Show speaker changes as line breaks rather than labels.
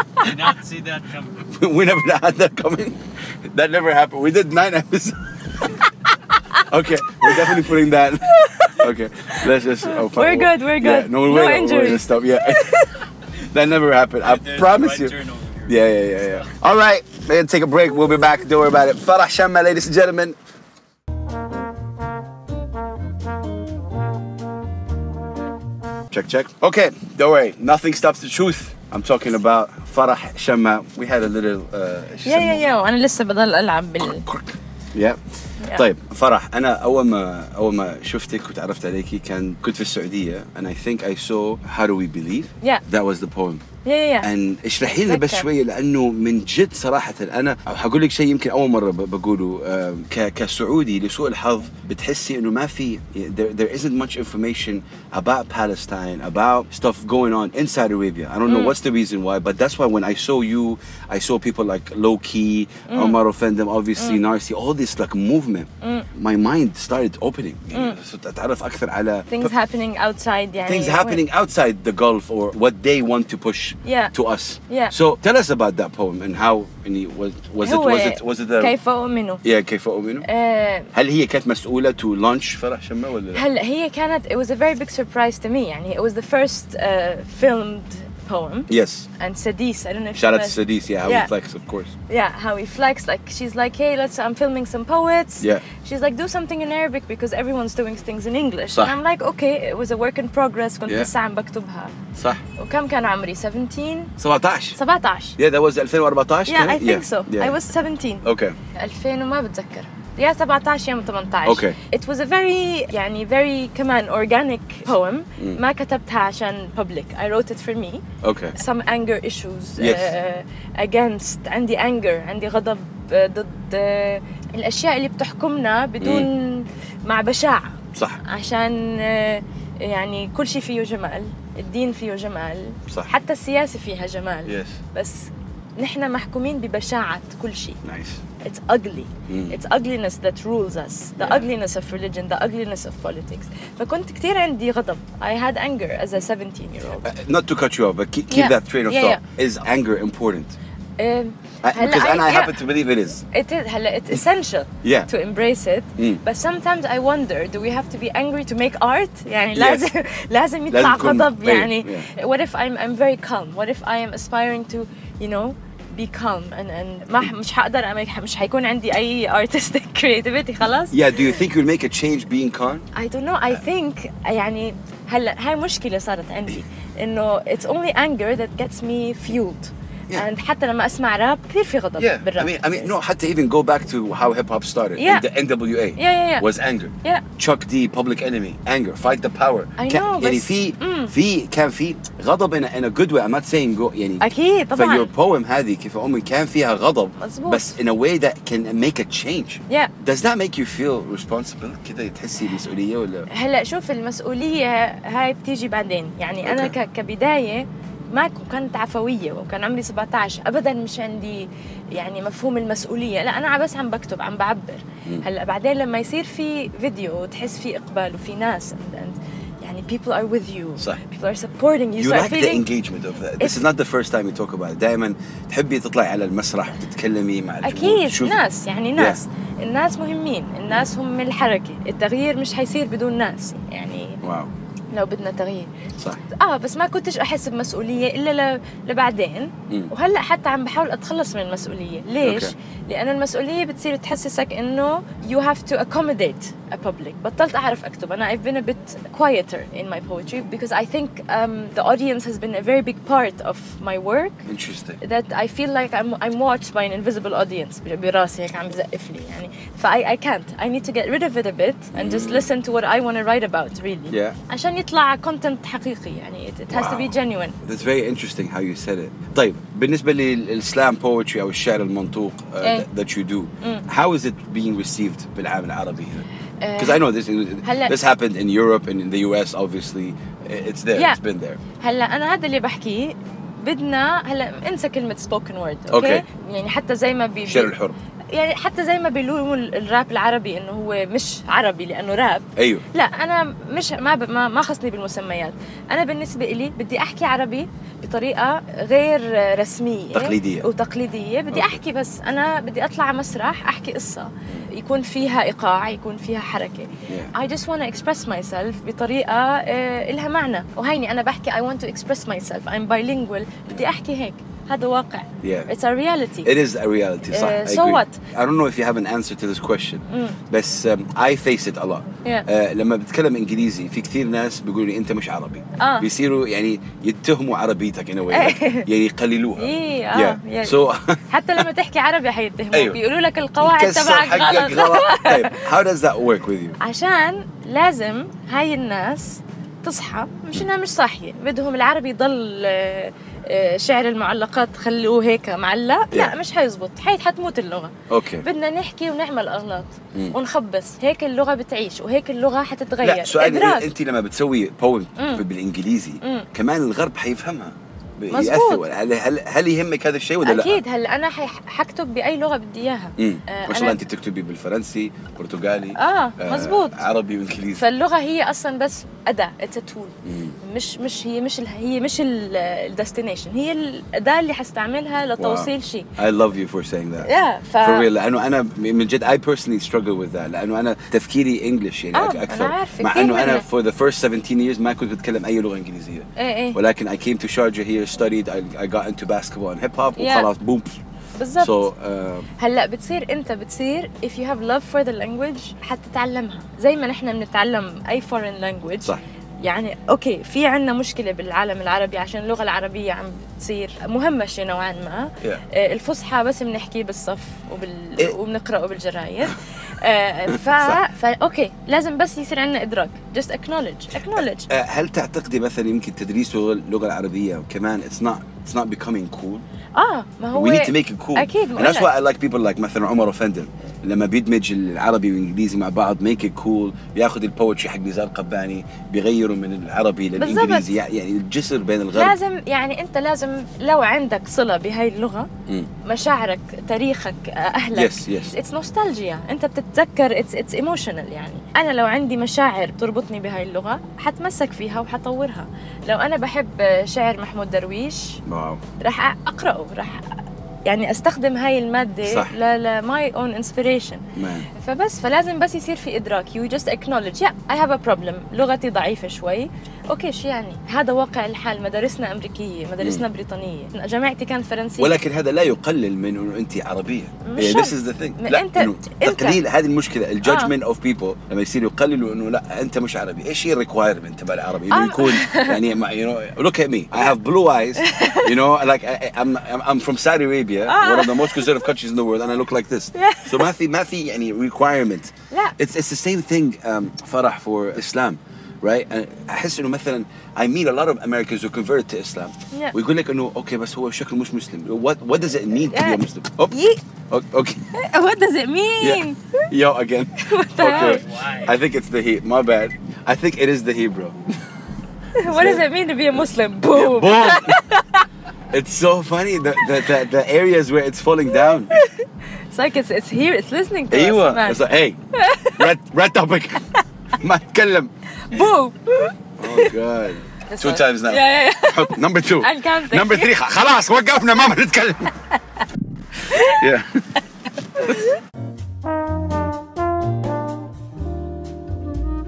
Did not see that coming.
we never had that coming. That never happened. We did nine episodes. okay, we're definitely putting that. Okay, let's just. Oh, fuck.
We're good, we're
Yeah,
good.
no, we're
No
we're gonna
injuries.
stop. Yeah, that never happened. I
There's the
promise
right
you.
turn over here.
Yeah, yeah, yeah, yeah. All right, man, take a break. We'll be back. Don't worry about it. Farah Shamma, ladies and gentlemen. Check, check. Okay, don't worry. Nothing stops the truth. I'm talking about Farah Shamma. We had a little. Uh,
يا يا يا وانا لسه بضل العب بال
Yeah.
Yeah.
طيب فرح انا اول ما اول ما شفتك وتعرفت عليكي كان كنت في السعوديه and I think I saw How Do We Believe
Yeah.
that was the poem
Yeah, yeah, yeah.
and اشرحي لنا بس
أتذكر.
شويه لانه من جد صراحه انا أو حقول لك شيء يمكن اول مره ب- بقوله آم، ك- كسعودي لسوء الحظ بتحسي انه ما في there, there isn't much information about Palestine about stuff going on inside Arabia I don't
Mm.
know what's the reason why but that's why when I saw you I saw people like Loki
Mm.
Omar Ofendem obviously Narsi all this like movement my mind started opening يعني صرت اتعرف اكثر على
Mm. Things happening outside. يعني Yeah.
things happening outside the Gulf or what they want to push
Yeah.
to us.
Yeah.
So tell us about that poem and how and was was it
هو
was it was it the
كيف أؤمنه
yeah كيف أؤمنه؟
آه،
هل هي كانت مسؤولة to launch فرح شمة ولا لا؟
هلا هي كانت it was a very big surprise to me يعني it was the first uh, filmed poem
Yes.
and Sadis I don't know if
Shout
you
out to
guys-
Sadis, yeah, how
Yeah.
we flex, of course.
yeah how he flexed like she's like hey let's I'm filming some poets
Yeah.
she's like do something in Arabic because everyone's doing things in English
صح.
and I'm like okay it was a work in progress كنت
Yeah.
لسه عم بكتبها
صح
وكم كان عمري 17
17
17
Yeah, that was 2014
yeah I
كانت?
think so
yeah.
I was 17
Okay.
2000 وما بتذكر يا 17 يا 18
أوكي.
It was a very يعني very كمان organic poem
Mm.
ما كتبتها عشان public I wrote it for me
Okay.
some anger issues
Yes.
uh, against عندي anger عندي غضب uh, ضد uh, الأشياء اللي بتحكمنا بدون مع بشاعة
صح
عشان آه، يعني كل شيء فيه جمال الدين فيه جمال
صح.
حتى السياسة فيها جمال
Yes.
بس نحن محكومين ببشاعة كل شيء
Nice. Uh,
it's ugly
Mm.
it's ugliness that rules us the
Yeah.
ugliness of religion the ugliness of politics فكنت كثير عندي غضب I had anger as a 17 year old
Uh, not to cut you off, but keep, keep
Yeah.
that train of
Yeah,
thought. Is anger important?
Um,
I,
هلا
because
I-
and I
yeah.
happen to believe it is.
it is هلا it's essential
Yeah.
to embrace it
Mm.
but sometimes I wonder do we have to be angry to make art يعني
Yes.
لازم لازم يطلع
تكون-
غضب
إيه،
يعني what if I'm I'm very calm what if I am aspiring to you know be calm and and
Mm.
ما ح- مش حقدر أعمل- مش حيكون عندي أي artistic creativity خلاص
Yeah, do you think you'll make a change being calm?
I don't know I think يعني هلا هاي مشكلة صارت عندي إنه it's only anger that gets me fueled
Yeah.
and حتى لما أسمع راب كثير في غضب
Yeah,
بالراب
I mean, I mean, no, had to even go back to how hip hop started.
uh, Yeah.
And the NWA
Yeah, yeah, yeah.
was anger.
yeah.
Chuck D, Public Enemy, anger, fight the power.
I
كان-
know,
يعني
بس-
في
mm.
في كان في غضب in a, in a good way. I'm not saying go يعني.
أكيد
But your
طبعا
poem هذه كيف أمي كان فيها غضب
مظبوط.
بس in a way that can make a change.
Yeah.
Does that make you feel responsible كده تحسي مسؤولية ولا؟
هلا شوف المسؤولية هاي بتيجي بعدين يعني أنا
Okay.
ك- كبداية ما ك- كنت عفوية وكان عمري 17 أبدا مش عندي يعني مفهوم المسؤولية لا أنا بس عم بكتب عم بعبر هلا بعدين لما يصير في فيديو وتحس في إقبال وفي ناس and, and يعني people are with you
صح.
people are supporting you
You
start
like the
feeling-
engagement of that. This
It's-
is not the first time you talk about it. دائما تحبي تطلعي على المسرح وتتكلمي مع الجمهور.
اكيد
تشوفي-
ناس يعني ناس الناس مهمين الناس هم الحركه التغيير مش حيصير بدون ناس يعني
واو
لو بدنا تغيير
صح
اه بس ما كنتش احس بمسؤوليه الا ل- لبعدين
مم.
وهلا حتى عم بحاول اتخلص من المسؤوليه ليش
أوكي.
لانه المسؤوليه بتصير تحسسك انه you have to accommodate a public بطلت اعرف اكتب انا I've been a bit quieter in my poetry because I think um, the audience has been a very big part of my work
interesting
that I feel like I'm, I'm watched by an invisible audience ب- براسي هيك عم بزقف لي يعني ف I, I can't I need to get rid of it a bit and just listen to what I want to write about really
Yeah.
عشان يطلع content حقيقي يعني it, it has to be
Wow.
genuine
That's very interesting how you said it. طيب بالنسبة للسلام poetry أو الشعر المنطوق uh,
إيه.
that, that you do, how is it being received بالعالم العربي هنا?
آه،
Because I know this
هلا-
this happened in Europe and in the US obviously it's there
Yeah.
it's been there.
هلا انا آه، هذا اللي بحكيه بدنا هلا انسى كلمة spoken word
أوكي.
يعني حتى زي ما بي
الشعر
بي-
الحر
يعني حتى زي ما بيلوموا ال- الراب العربي انه هو مش عربي لانه راب
أيوه
لا انا مش ما ب- ما, ما خصني بالمسميات انا بالنسبه لي بدي احكي عربي بطريقه غير رسميه
تقليدية.
وتقليديه بدي
أوكي.
احكي بس انا بدي اطلع على مسرح احكي قصه يكون فيها ايقاع يكون فيها حركه
Yeah.
I just want to express myself بطريقه آه، إلها معنى وهيني انا بحكي I want to express myself I'm bilingual بدي احكي هيك هذا واقع
Yeah.
it's a reality
It is a reality صح
Uh,
I
so
agree.
what?
I don't know if you have an answer to this question
Mm.
بس um, I face it a lot
Yeah.
uh, لما بتكلم انجليزي في كثير ناس بيقولوا لي انت مش عربي
آه.
بيصيروا يعني يتهموا عربيتك in a way يعني يقللوها
إيه، آه.
yeah.
يعني-
so
حتى لما تحكي عربي حيتهموك
أيوة.
بيقولوا لك القواعد
يكسر
تبعك
حقك
غلط
غلط طيب how does that work with you
عشان لازم هاي الناس تصحى مش انها مش صاحيه بدهم العربي يضل آه، آه، شعر المعلقات خلوه هيك معلق لا
Yeah.
مش حيزبط حي حتموت اللغه
اوكي
بدنا نحكي ونعمل اغلاط
مم.
ونخبص هيك اللغه بتعيش وهيك اللغه حتتغير
Mm. لا إيه، سؤال
إدراك.
انت لما بتسوي بوم
مم.
بالانجليزي
مم.
كمان الغرب حيفهمها ب-
مزبوط.
يأثر. هل هل, هل يهمك هذا الشيء ولا لا؟ Mm.
اكيد هلا انا حي- حكتب باي لغه بدي اياها
مم.
آه،
ما شاء
أنا-
الله انت بتكتبي بالفرنسي برتغالي
اه
آه،
مزبوط
عربي وانجليزي
فاللغه هي اصلا بس اداه اتس تول
مم.
مش مش هي مش ال- هي مش الديستنيشن هي الاداه اللي حستعملها لتوصيل شيء
I love you for saying that
يا ف
for real لانه انا من جد I personally struggle with that لانه انا تفكيري انجلش يعني
آه،
أك- اكثر
أنا عارفة
مع
كتير
انه انا
منك.
for the first 17 years ما كنت بتكلم اي لغه انجليزيه
ايه ايه
ولكن I came to Sharjah here studied I, I got into basketball and hip hop
Yeah.
وخلاص بوم
بالضبط
so
so,
uh,
هلا بتصير انت بتصير if you have love for the language حتتعلمها زي ما نحن بنتعلم اي foreign language
صح
يعني اوكي في عنا مشكله بالعالم العربي عشان اللغه العربيه عم بتصير مهمشه نوعا ما
yeah.
آه، الفصحى بس بنحكيه بالصف وبال...
إيه.
وبنقراه بالجرايد آه، ف...
صح.
ف اوكي لازم بس يصير عندنا ادراك just acknowledge acknowledge
آه، هل تعتقدي مثلا يمكن تدريس اللغة- اللغه العربيه كمان it's not it's not becoming cool
اه ما هو
we need to make it cool
أكيد،
and that's
وأنا-
why I like people like مثلا عمر وفندم لما بيدمج العربي والانجليزي مع بعض make it cool بياخذ البوتري حق نزار قباني بيغيره من العربي
بالضبط.
للانجليزي يعني الجسر بين الغرب
لازم يعني انت لازم لو عندك صله بهاي اللغه
مم.
مشاعرك تاريخك آه، اهلك
Yes, yes.
اتس نوستالجيا انت بتتذكر اتس اتس ايموشنال يعني انا لو عندي مشاعر بتربطني بهاي اللغه حتمسك فيها وحطورها لو انا بحب آه، شعر محمود درويش
واو
راح اقراه راح يعني استخدم هاي الماده
صح.
لماي اون انسبيريشن
مان
فبس فلازم بس يصير في ادراك يو جاست اكنولج يا اي هاف ا بروبلم لغتي ضعيفه شوي اوكي شو يعني هذا واقع الحال مدارسنا امريكيه مدارسنا بريطانيه جامعتي كانت فرنسيه
ولكن هذا لا يقلل من انه انت عربيه
مش
إيه،
شرط.
this is the thing
ما
لا
أنت-
إنه
أنت. آه.
تقليل هذه المشكله الجادجمنت اوف بيبل لما يصير يقللوا انه لا انت مش عربي ايش هي الريكوايرمنت تبع العربي انه
آه.
يكون يعني ما you know look at me I have blue eyes you know like I, I- I'm I'm- I'm from Saudi Arabia
آه.
one of the most conservative countries in the world and I look like this so ما في ما في يعني requirement
لا
it's it's the same thing um, فرح for Islam right and احس انه مثلا I meet a lot of Americans who convert to Islam
Yeah.
ويقول لك انه اوكي بس هو شكله مش مسلم what what does it mean to be a
Yeah.
Muslim oh,
يي
okay
وات داز ات مين
yo again
What the
okay
hell?
I think it's the heat my bad I think it is the heat bro
وات داز ات مين تو بي مسلم
Yeah,
بوم
boom it's so funny the, the, the, the areas where it's falling down
It's like it's it's here it's listening to us
ايوه
man.
it's like hey red red topic ما اتكلم
boom
oh god
This
Two
one.
times now.
yeah yeah yeah
حط نمبر 2
I'm counting.
نمبر 3 خلاص وقفنا ما بنتكلم Yeah.